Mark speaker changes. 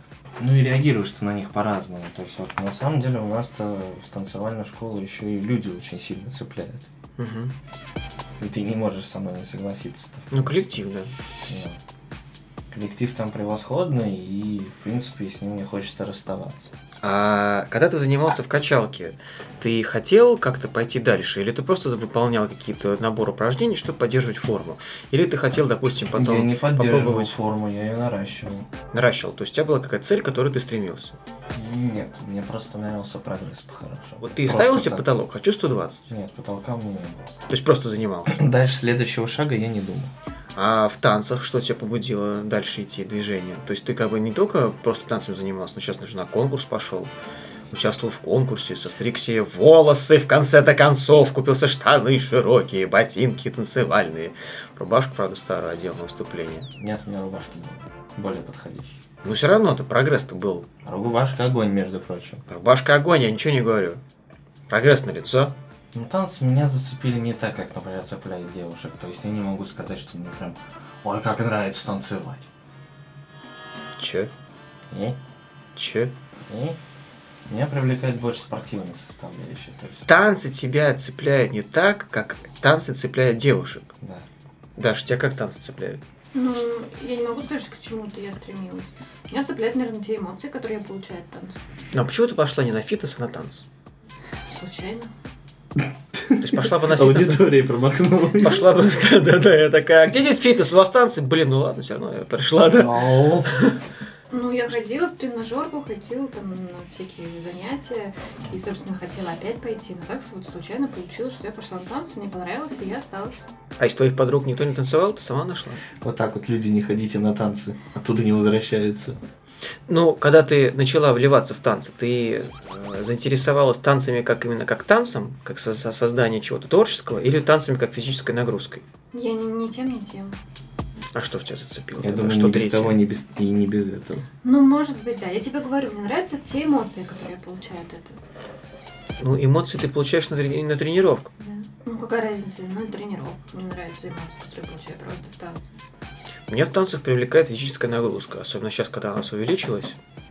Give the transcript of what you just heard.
Speaker 1: Ну и реагируешь ты на них по-разному. То есть вот на самом деле у нас-то в танцевальную школу еще и люди очень сильно цепляют.
Speaker 2: Мгм.
Speaker 1: И ты не можешь со мной не согласиться. ну,
Speaker 2: Ну, коллектив, да.
Speaker 1: Коллектив там превосходный, и в принципе с ним не хочется расставаться.
Speaker 2: А когда ты занимался в качалке, ты хотел как-то пойти дальше? Или ты просто выполнял какие-то набор упражнений, чтобы поддерживать форму? Или ты хотел, допустим, потом
Speaker 1: я не поддерживал
Speaker 2: попробовать.
Speaker 1: форму, я ее наращивал.
Speaker 2: наращивал? То есть у тебя была какая-то цель, к которой ты стремился?
Speaker 1: Нет, мне просто нравился прогресс по-хорошему.
Speaker 2: Вот ты
Speaker 1: Просто
Speaker 2: ставил себе
Speaker 1: так.
Speaker 2: потолок, а хочу 120.
Speaker 1: Нет, потолка у меня не
Speaker 2: То есть просто занимался.
Speaker 1: было. Дальше следующего шага я не думал.
Speaker 2: А в танцах что тебя побудило дальше идти, движение? То есть ты как бы не только просто танцами занимался, но сейчас даже на конкурс пошел, участвовал в конкурсе, состриг себе волосы в конце-то концов, купился штаны широкие, ботинки танцевальные. Рубашку, правда, старую одел на выступление.
Speaker 1: Нет, у меня рубашки не было. Более подходящие.
Speaker 2: Но все равно ты прогресс-то был.
Speaker 1: Рубашка огонь, между прочим.
Speaker 2: Рубашка огонь, я ничего не говорю. Прогресс на лицо.
Speaker 1: Ну, танцы меня зацепили не так, как, например, цепляет девушек. То есть я не могу сказать, что мне прям, ой, как нравится танцевать.
Speaker 2: Че?
Speaker 1: И?
Speaker 2: Че?
Speaker 1: И? Меня привлекает больше спортивная составляющая. То есть,
Speaker 2: Танцы тебя цепляют не так, как танцы цепляют девушек.
Speaker 1: да.
Speaker 2: Даша, тебя как танцы цепляют?
Speaker 3: Ну, я не могу сказать, что к чему-то я стремилась. Меня цепляют, наверное, те эмоции, которые я получаю от танцев.
Speaker 2: Ну а почему ты пошла не на фитнес, а на танцы?
Speaker 3: Случайно.
Speaker 2: То есть пошла бы на фитнес.
Speaker 4: Аудитория промахнулась.
Speaker 2: Пошла бы,
Speaker 1: Ну.
Speaker 2: да-да-да, я такая, а где здесь фитнес? У вас танцы? Блин, ну ладно, все равно я пришла, да.
Speaker 3: Ну, я ходила в тренажерку, ходила там на всякие занятия. И, собственно, хотела опять пойти. Но так вот случайно получилось, что я пошла на танцы, мне понравилось, и я осталась.
Speaker 2: А из твоих подруг никто не танцевал, ты сама нашла?
Speaker 1: Вот так вот люди не ходите на танцы, оттуда не возвращаются.
Speaker 2: Ну, когда ты начала вливаться в танцы, ты э, заинтересовалась танцами как именно как танцем, как со- со- создание чего-то творческого, или танцами как физической нагрузкой?
Speaker 3: Я не, не тем, не тем.
Speaker 2: А что в тебя зацепило?
Speaker 1: Я
Speaker 2: тогда?
Speaker 1: думаю,
Speaker 2: что
Speaker 1: ни без
Speaker 2: третье?
Speaker 1: того, ни без, и не без этого.
Speaker 3: Ну, может быть, да. Я тебе говорю, мне нравятся те эмоции, которые я получаю от этого.
Speaker 2: Ну, эмоции ты получаешь на, трени- на тренировку.
Speaker 3: Да. Ну, какая разница? Ну, и тренировка. Мне нравятся эмоции, которые я получаю просто в танце.
Speaker 2: Меня в танцах привлекает физическая нагрузка, особенно сейчас, когда у нас увеличилась.